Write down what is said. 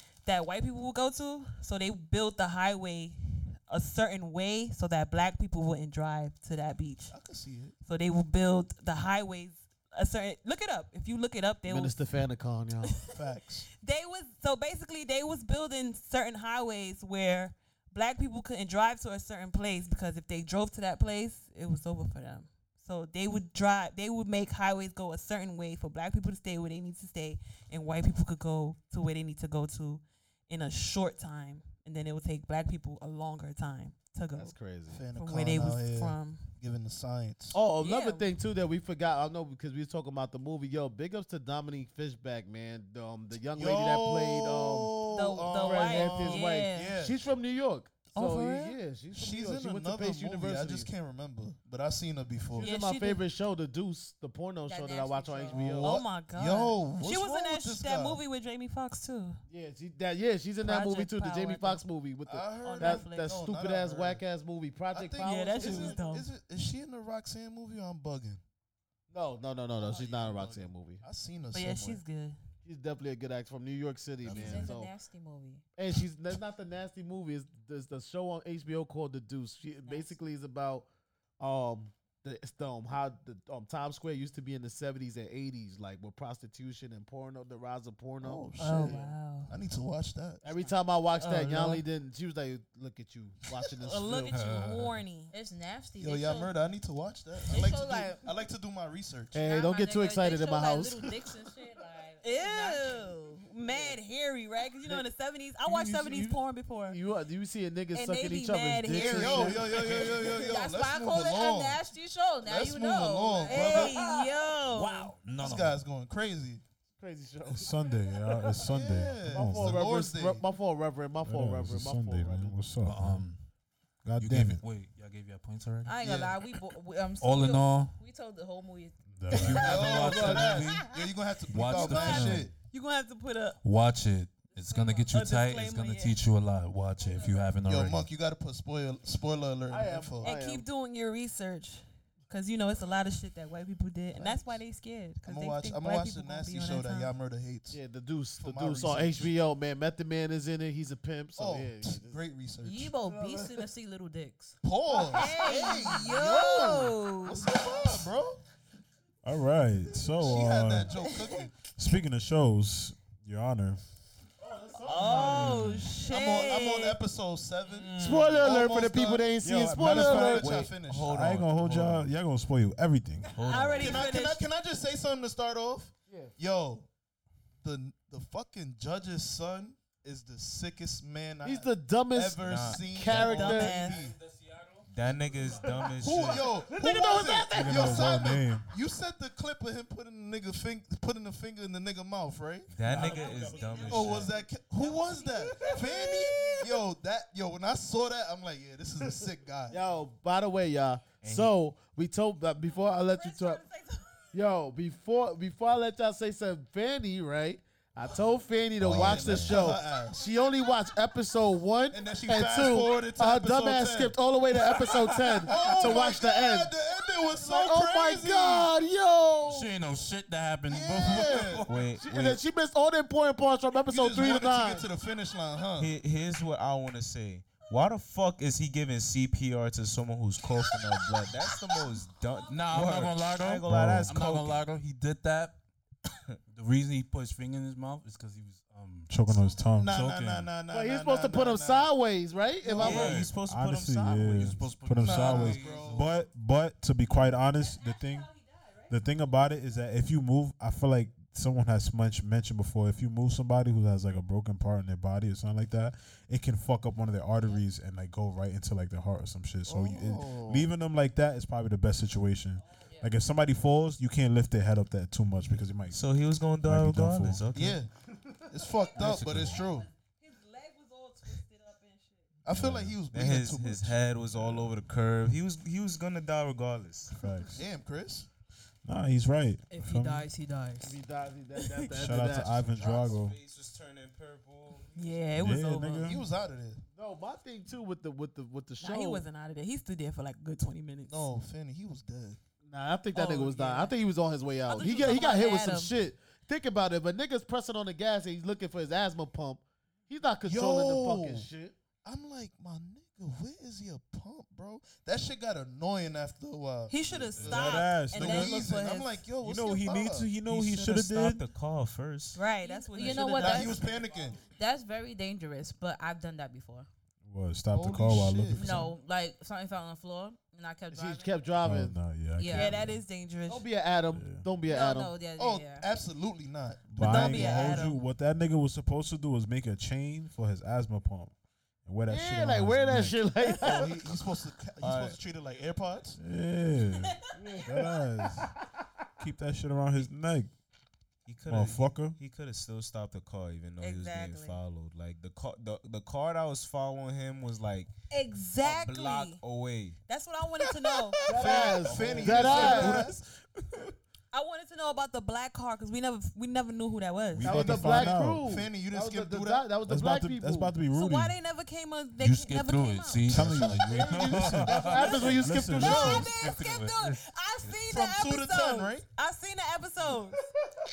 that white people would go to, so they built the highway a certain way so that black people wouldn't drive to that beach. I could see it. So they will build the highways a certain look it up. If you look it up, they will Minister Fanicon, y'all. Facts. they was so basically they was building certain highways where black people couldn't drive to a certain place because if they drove to that place it was over for them so they would drive they would make highways go a certain way for black people to stay where they need to stay and white people could go to where they need to go to in a short time and then it would take black people a longer time to go That's crazy. Fan from where they was from giving the science. Oh, another Yeah. thing too that we forgot. I know because we was talking about the movie. Yo, big ups to Dominique Fishback, man. The, um, the young lady that played um, the, the um, white Fred Hampton's yeah. wife. Yeah. she's from New York. So Oh, for yeah, real? yeah, she's from New She's York. in She went to another Pace movie. University. I just can't remember, but I seen her before. She's Yeah, in my she did. favorite show, The Deuce, the porno That show that I watch on nasty HBO. oh What? my god Yo, what's she was wrong in that, with this sh- that guy? movie with jamie foxx too Yeah, she, that yeah, she's in that Project movie too. The Power, Jamie I Foxx movie with the I heard Oh, on that, Netflix. that No, not stupid I ass heard. whack ass movie, I Project think- Power. Yeah, that shit isn't- was dope. Is, it, is she in the Roxanne movie? Or I'm bugging. No, no, no, no, no. She's not a I'm Roxanne bugging. movie. I seen her. But yeah, somewhere. she's good. She's definitely a good actor from New York City, She's man. in So nasty movie. And she's that's not the nasty movie. It's, there's the show on HBO called The Deuce. She it basically is about um the, it's the um, how the um Times Square used to be in the 70s and 80s, like with prostitution and porno, the rise of porno. Oh, shit. Oh wow. I need to watch that. Every time I watched that, Oh, Yanli Lord. didn't. She was like, "Look at you watching this." Oh, look film." at you, horny. It's nasty. Yo, They yeah, show- murder. I need to watch that. I They like show to like- do, I like to do my research. Hey, Nah, don't my get too nigga, they excited in show, my like, house. Little dicks and shit. Like, Ew, it's mad hairy, right? Cause you know in the seventies, I You- watched you- seventies you- porn before. You are- do you see a And nigga they sucking be each mad other's dick? here. and yo, shit? yo, yo, yo, yo, yo, yo. That's Let's why I move call along. it a nasty show. Now Let's you move know. along, brother. Hey yo. Wow. No, This no. guy's going crazy. Crazy show. It's Sunday. y'all. It's Sunday. Yeah. Come My on, fault, the Lord's Reverend. Day. Re- My fault, Reverend. My fault, Yeah, it's a Reverend. My fault, Sunday, man. Reverend. What's But, up? Uh-uh. um, God you damn gave it. it. Wait, y'all gave your points already. I ain't gonna Yeah. lie. We, bo- we um, All we, in all, we told the whole movie. if you haven't Oh, watched look at the that. movie, Yo, you're gonna have to bleep Watch out the that film. shit. You gonna have to put a watch it. It's gonna get you A tight. It's disclaimer, gonna yeah. teach you a lot. Watch it if you haven't Yo, already. Monk, you gotta put spoiler spoiler alert I in the am. info. I and keep doing your research. Cause you know it's a lot of shit that white people did, and that's why they scared. Cause I'm gonna they watch. think I'm black gonna watch the people gonna be nasty on show that time. y'all murder hates. Yeah, the Deuce, the For my Deuce on research. HBO, man. Method Man is in it. He's a pimp. So Oh, yeah, yeah, this- great research. Yibo beasting to see little dicks. Pause. Hey yo. What's up, bro? All right. So She had uh, that joke cooking. speaking of shows, Your Honor, Oh shit! Mm. I'm on, I'm on episode seven. Spoiler alert for the Almost people done. that ain't Yo, seen. matter Spoiler of alert. fact- Let y'all Wait, finish. Hold I on. ain't gonna hold hold y'all. on. Y'all gonna spoil everything. Hold I on. already Can I, can, I, finished. can I just say something to start off? Yeah. Yo, the the fucking judge's son is the sickest man He's I the dumbest ever Nah. seen. character. on Dumbass. TV. That nigga is dumb as Who shit. yo? Who nigga knows was it? Nigga Yo, knows his own Simon, name. you sent the clip of him putting the nigga fing- putting the finger in the nigga mouth, right? That nigga is dumb as Oh, shit. was that? Ke- Who was that? Fanny? Yo, that yo. When I saw that, I'm like, yeah, this is a sick guy. Yo, by the way, y'all. So we told that before I let you talk. Yo, before before I let y'all say something, Fanny, right? I told Fanny Oh, to watch the man. show. Shut her ass. She only watched episode one and, Uh-uh. And then she two. fast-forwarded to Her episode dumbass 10. skipped all the way to episode ten Oh to my watch the God, end. The ending was so oh crazy. my god, yo! She ain't no shit that happened. Yeah. Wait, And then wait. she missed all the important parts from You episode just Oh, three to wanted nine. get to the finish line, huh? Here- here's what I want to say. Why the fuck is he giving CPR to someone who's coughing up blood? That's the most dumb. Nah, I'm not gonna lie though. I ain't gonna lie, that's I'm not gonna coke. lie though. He did that. the reason he put his finger in his mouth is because he was um. Choking on his tongue. Nah, nah, Joking. nah, nah, nah. But he's nah, supposed nah, to put nah, him nah. sideways, right? If I'm Yeah, you're supposed to put him Honestly, sideways. yeah. You're supposed to Put him Nah, sideways. bro. But but to be quite honest, the thing the thing about it is that if you move, I feel like someone has much mentioned before. If you move somebody who has like a broken part in their body or something like that, it can fuck up one of their arteries and like go right into like their heart or some shit. So you, Oh. it, leaving them like that is probably the best situation. Like if somebody falls, you can't lift their head up that too much because it might. So he was gonna Might die be done for. regardless. Okay. Yeah, it's fucked up, but it's true. I feel like he was And breathing his too much. his head was all over the curb. He was he was gonna die regardless. Facts. Damn, Chris. Nah, he's right. If Feel he me? dies, he dies. Shout out to Ivan Drago. Yeah, it was Yeah, over. nigga. He was out of there. No, my thing too with the with the with the show. Nah, he wasn't out of there. He stood there for like a good twenty minutes. No, Fanny, he was dead. Nah, I think that Oh, nigga was dying. yeah. I think he was on his way out. thought He you got was he got talking hit about with some Adam. shit. Think about it, but niggas pressing on the gas and he's looking for his asthma pump. He's not controlling the Yo. fucking shit. I'm like, my nigga, where is your pump, bro? That shit got annoying after a while. He should have ass, stopped and the nigga. then looked reason. for his. I'm like, yo, You what's know what he your needs to. vibe? You know what he should have stopped did. the car first. right, that's what You he know should've what? Nah, done. he That's- was panicking. That's very dangerous, but I've done that before. What? Stop the Holy car while shit. looking for something? No, like something fell on the floor and I kept driving. He kept Oh, driving. nah, yeah. I Yeah. yeah, can't. that is dangerous. Don't be an Adam. Don't be an no, Adam. no, yeah, yeah, Oh, yeah. absolutely not. But I Don't ain't be gonna an hold Adam. you. What that nigga was supposed to do was make a chain for his asthma pump and wear that shit. Yeah, on like his wear neck. that shit like Oh, that. he, he's supposed to. ca- He's supposed to treat it like AirPods. Yeah, that ass. Keep that shit around his neck, He could have motherfucker. he could have still stopped the car even though he was Exactly. being followed. Like the car the, the car that was following him was like a exactly. block away. That's what I wanted to know. That ass. Fanny, you That just said ass. I wanted to know about the black car because we never we never knew who that was. We That about was to the find black out. crew. Fanny, you That didn't was the- skip the through di- that. That was the That's about black to people. that's about to be so Rudy. why they never came on? They You ca- skipped never through came it. out. See, Telling you, like, you ain't- That happens when you skip Listen, through No, I listen. shows. didn't skip through. it. I seen From the two to episode. ten, right? I seen the episode.